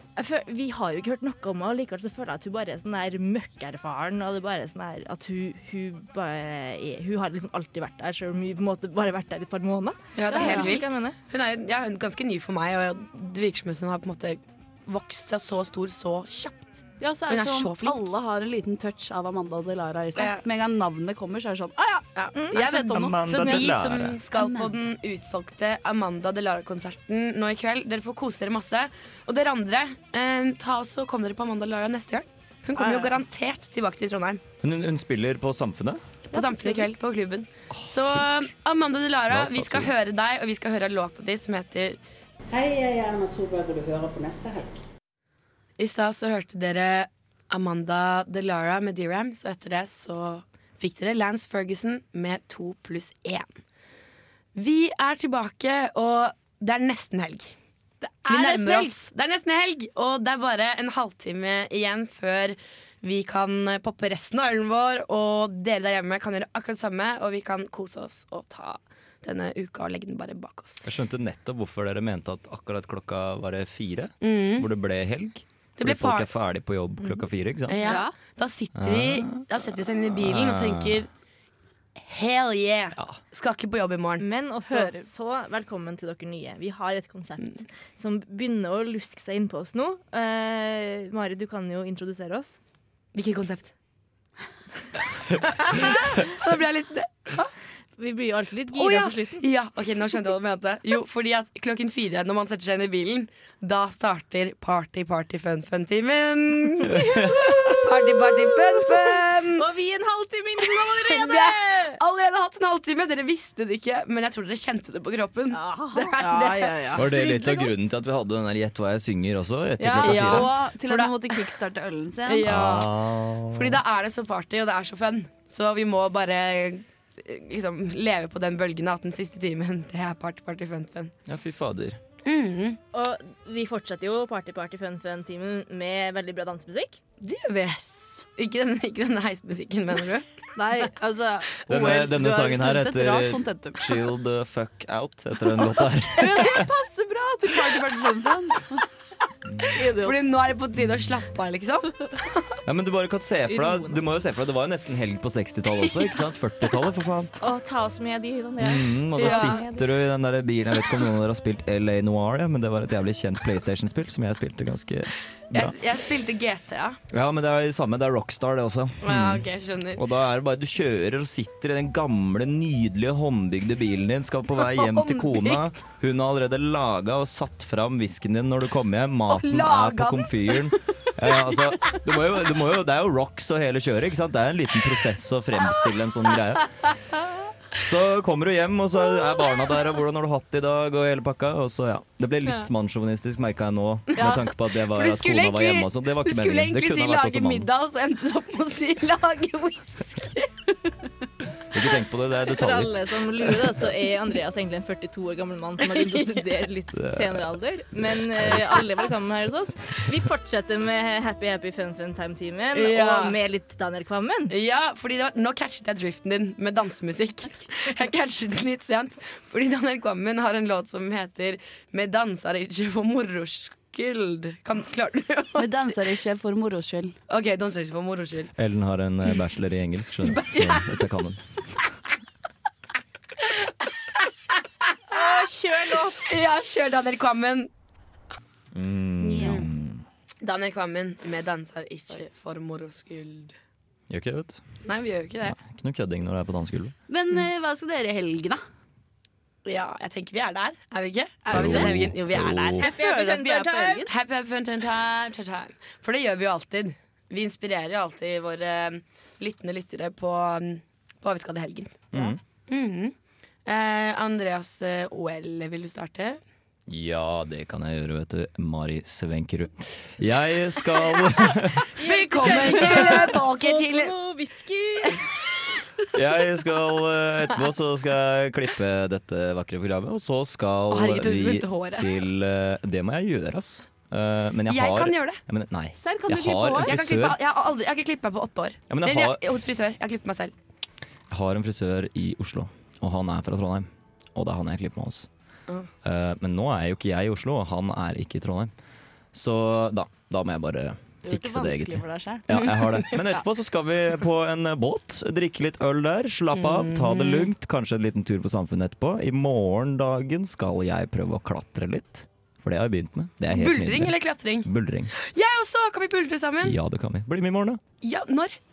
jeg føl- vi har jo ikke hørt noe om henne, og likevel så føler jeg at hun bare er sånn der møkkerfaren. Og det er bare sånn der at hun, hun, bare er, hun har liksom alltid vært der, selv om hun på en måte bare har vært der i et par måneder. Ja, det er helt Skjønner du vilt. hva jeg mener? Hun er, jo- ja, hun er ganske ny for meg, og det virker som hun har på en måte vokst seg så stor så kjapt. Ja, så er Hun det er sånn så flink. Alle har en liten touch av Amanda Delara i seg. Ja. Med en gang navnet kommer, så er det sånn Å ja, jeg Altså, vet om noe. Så de som som skal på den utsolgte Amanda Delara-konserten nå i kveld, dere får kose dere masse. Og dere andre, eh, ta oss og kom dere på Amanda Delara neste gang. Hun kommer jo garantert tilbake til Trondheim Men hun, hun spiller på Samfunnet. på Samfunnet i kveld, på klubben. Så Amanda La Delara, oss ta vi skal turen. høre deg, og vi skal høre låta di som heter Hei, jeg er Erna Solberg, og du hører på Neste helg. I stad så hørte dere Amanda Delara med D-Ram, så etter det så fikk dere Lance Ferguson med to pluss én. Vi er tilbake, og det er nesten helg. vi er nesten nærmer helg. oss. Det er nesten helg, og det er bare en halvtime igjen før vi kan poppe resten av ølen vår, og dere der hjemme kan gjøre akkurat det samme, og vi kan kose oss og ta denne uka og legge den bare bak oss. Jeg skjønte nettopp hvorfor dere mente at akkurat klokka var det fire, Mhm. hvor det ble helg. Det ble Fordi folk par- er ferdig på jobb klokka fire, ikke sant? Ja. Da sitter vi Da setter vi seg inn i bilen og tenker Hell yeah! Skal ikke på jobb i morgen. Men også Hører. så velkommen til dere nye. Vi har et konsept som begynner å luske seg innpå oss nå. Eh, Mari, du kan jo introdusere oss. Hvilket konsept? da ble jeg litt Hæ? Vi blir jo alltid litt Å, gira ja. på slutten. Ja, ok, nå skjønte jeg hva du mente. Jo, fordi at klokken fire, når man setter seg inn i bilen, da starter party, party, fun, fun-timen. Party, party, fun, fun. Og vi er en halvtime inne Vi allerede! har allerede hatt en halvtime. Dere visste det ikke, men jeg tror dere kjente det på kroppen. Det er det. Var det litt av grunnen til at vi hadde den der 'Gjett hva jeg synger' også? Etter Ja, klokka ja. fire? Og til at man måtte kickstarte ølen sin. Ja. Ah. Fordi da er det så party, og det er så fun. Så vi må bare eh, liksom leve på den bølgen at den siste timen, det er party, party, fun, fun. Ja, fy fader. Mhm. Og vi fortsetter jo Party Party Fun Fun-timen med veldig bra dansemusikk. Det Yes. Ikke den, ikke den heismusikken, mener du? Nei, altså Denne, OL, du denne har sangen her funnet et heter rart kontentum. Chill the fuck out etter den låta her. Men det passer bra til party, party, fun, fun. Fordi nå er det på tide å slappe av, liksom. Ja, men du bare kan se for deg Du må jo se for deg, det var jo nesten helg på 60-tallet også, ikke sant? 40-tallet, for faen. Og ta oss med de Daniel. Mm, og da Ja. sitter du i den der bilen Jeg vet ikke om noen av dere har spilt LA Noir, ja, men det var et jævlig kjent PlayStation-spill som jeg spilte ganske bra. Jeg, jeg spilte GTA. Ja, men det er det samme. Det er Rockstar, det også. Ja, Mm. ok, skjønner. Og da er det bare du kjører og sitter i den gamle, nydelige håndbygde bilen din, skal på vei hjem til kona. Hun har allerede laga og satt fram whiskyen din når du kommer hjem. Maten er laga på komfyren. Ja, altså, du må jo, du må jo, det er jo rocks og hele kjøret, ikke sant? Det er en liten prosess å fremstille en sånn greie. Så kommer du hjem, og så er barna der, og hvordan har du hatt det i dag, og hele pakka. Og så, ja. Det ble litt mannssjåvinistisk, merka jeg nå, med Ja. tanke på at, det var, For du at skulle kona var egentlig- hjemme og sånn. Det var Du ikke skulle meningen. Det egentlig si kunne ha vært lage også mannen. middag, og så endte du opp med å si lage whisky. Ikke tenk på det, det er For detaljer. alle som lurer, da, så er Andreas egentlig en 42 år gammel mann som har begynt å studere litt senere alder. Men eh, alle er velkommen her hos oss. Vi fortsetter med Happy Happy Fun Fun Time-timen, Ja. og med litt Daniel Kvammen. Ja, fordi det var, nå catchet jeg driften din med dansemusikk. Jeg catchet den litt sent, fordi Daniel Kvammen har en låt som heter 'Med danser ikke for moro skyld'. Kan, klarte du å Vi danser ikke for moro skyld. OK, danser ikke for moro skyld. Ellen har en eh, bachelor i engelsk, skjønner du. Så dette kan hun. Kjør låt! Ja, kjør Daniel Kvammen. Mm. Daniel Kvammen med 'Danser ikke for moro skyld'. Gjør ikke det, vet du. Nei, vi gjør jo ikke det. Ikke noe kødding når du er på dansegulvet. Men eh, hva skal dere i helgen, da? Ja, jeg tenker vi er der, er vi ikke? Er Har vi vi sett det? helgen? Jo, vi er Jo. der. Happy, Jeg happy føler at vi er fun på time. helgen. Happy, happy fun time, time, time, time. For det gjør vi jo alltid. Vi inspirerer jo alltid våre um, lyttende lyttere på, um, på hva vi skal i helgen. Mm. Mhm. Eh, Andreas eh, OL, vil du starte? Ja, det kan jeg gjøre, vet du. Mari Svenkerud. Jeg skal Velkommen tilbake til whisky! Jeg skal eh, Etterpå så skal jeg klippe dette vakre programmet, og så skal Å, herregud, du vi vent håret. til eh, Det må jeg gjøre, ass. Eh, men jeg, Jeg har kan gjøre det. Ja, men, nei. Serr, Sånn, kan jeg du klippe har hår? en Jeg, kan frisør. klippe, jeg, har aldri, jeg har ikke klippet meg på åtte år. Ja, men jeg Eller, har- jeg, hos frisør. Jeg har klippet meg selv. har en frisør i Oslo, og han er fra Trondheim. Og det er han jeg klipper med hos. Ja. Eh, men nå er jo ikke jeg i Oslo, og han er ikke i Trondheim. Så da, da må jeg bare Du gjør det fikse det, vanskelig egentlig. for deg selv. Ja, jeg har det. Men etterpå så skal vi på en eh, båt, drikke litt øl der, slappe av, ta Mm. det lugnt. Kanskje en liten tur på Samfunnet etterpå. I morgendagen skal jeg prøve å klatre litt, for det har jeg begynt med. Det er helt Buldring nydelig. eller klatring? Buldring. Jeg også! Kan vi buldre sammen? Ja, det kan vi. Bli med i morgen, da. Ja, når?